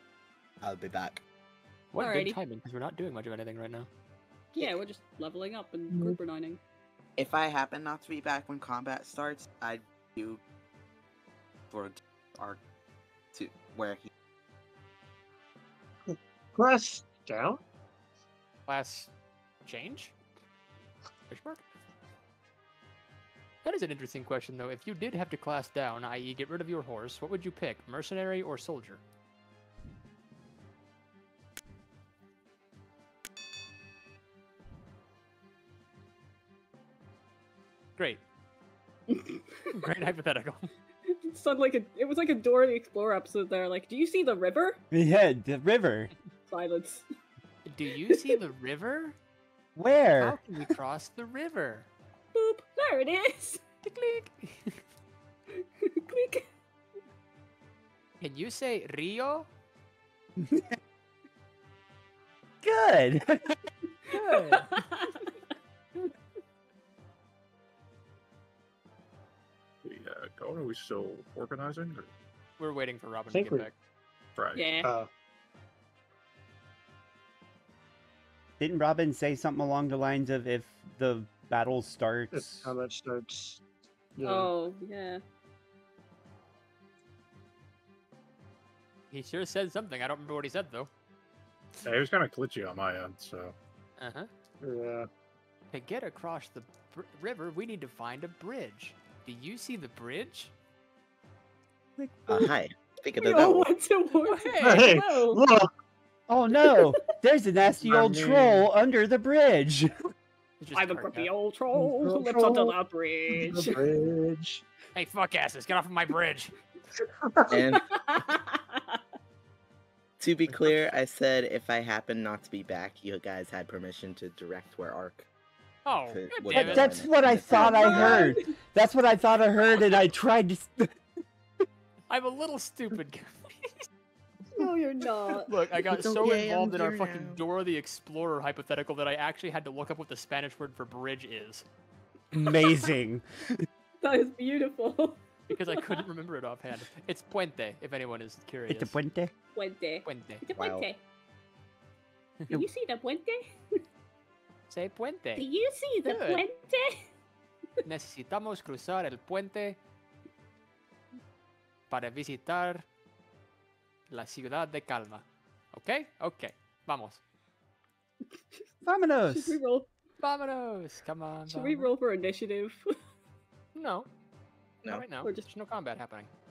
I'll be back. What Alrighty. good timing, because we're not doing much of anything right now. Yeah, we're just leveling up and mm-hmm. group reuniting. If I happen not to be back when combat starts, I do for arc to where he Press down. Class change? Question mark? That is an interesting question, though. If you did have to class down, i.e., get rid of your horse, what would you pick, mercenary or soldier? Great. Great hypothetical. It sounded like a. It was like a Dora the Explorer episode. There, like, do you see the river? Yeah, the river. Silence. Do you see the river? Where? How can we cross the river? Boop. There it is. Click. Click. Can you say Rio? Good. Good. We uh, going? Are we still organizing? Or... We're waiting for Robin to get we- back. Right. yeah. Uh, Didn't Robin say something along the lines of if the battle if how combat starts. Yeah. Oh yeah. He sure said something. I don't remember what he said though. Yeah, he was kind of glitchy on my end, so Uh huh. Yeah. To get across the br- river, we need to find a bridge. Do you see the bridge? Uh, hi. Speak of We the all devil. went towards. Hey, Hello. Look, Oh no! There's a nasty I old mean- troll under the bridge. It's just I'm a grumpy cat. old troll who Old lives under the bridge. the bridge. Hey, fuck asses! Get off of my bridge. And to be clear, I said if I happen not to be back, you guys had permission to direct where arc. Oh, could- God damn it. that's what I thought I heard. That's what I thought I heard, and I tried to. I'm a little stupid. No, you're not. Look, I got It's so okay, I'm involved in our fucking now. Dora the Explorer hypothetical that I actually had to look up what the Spanish word for bridge is Amazing. That is beautiful. because I couldn't remember it offhand. It's puente, if anyone is curious. It's a puente. Puente. Puente. It's a Wow. puente. Do you see the puente? Say puente. Do you see the Good. puente? Necesitamos cruzar el puente para visitar la ciudad de Calma. ¿Ok? Ok. Vamos. Vámonos. Should we roll? Vámonos. Come on. Should we roll for initiative? No. No. Not right now. Or just- There's no combat happening.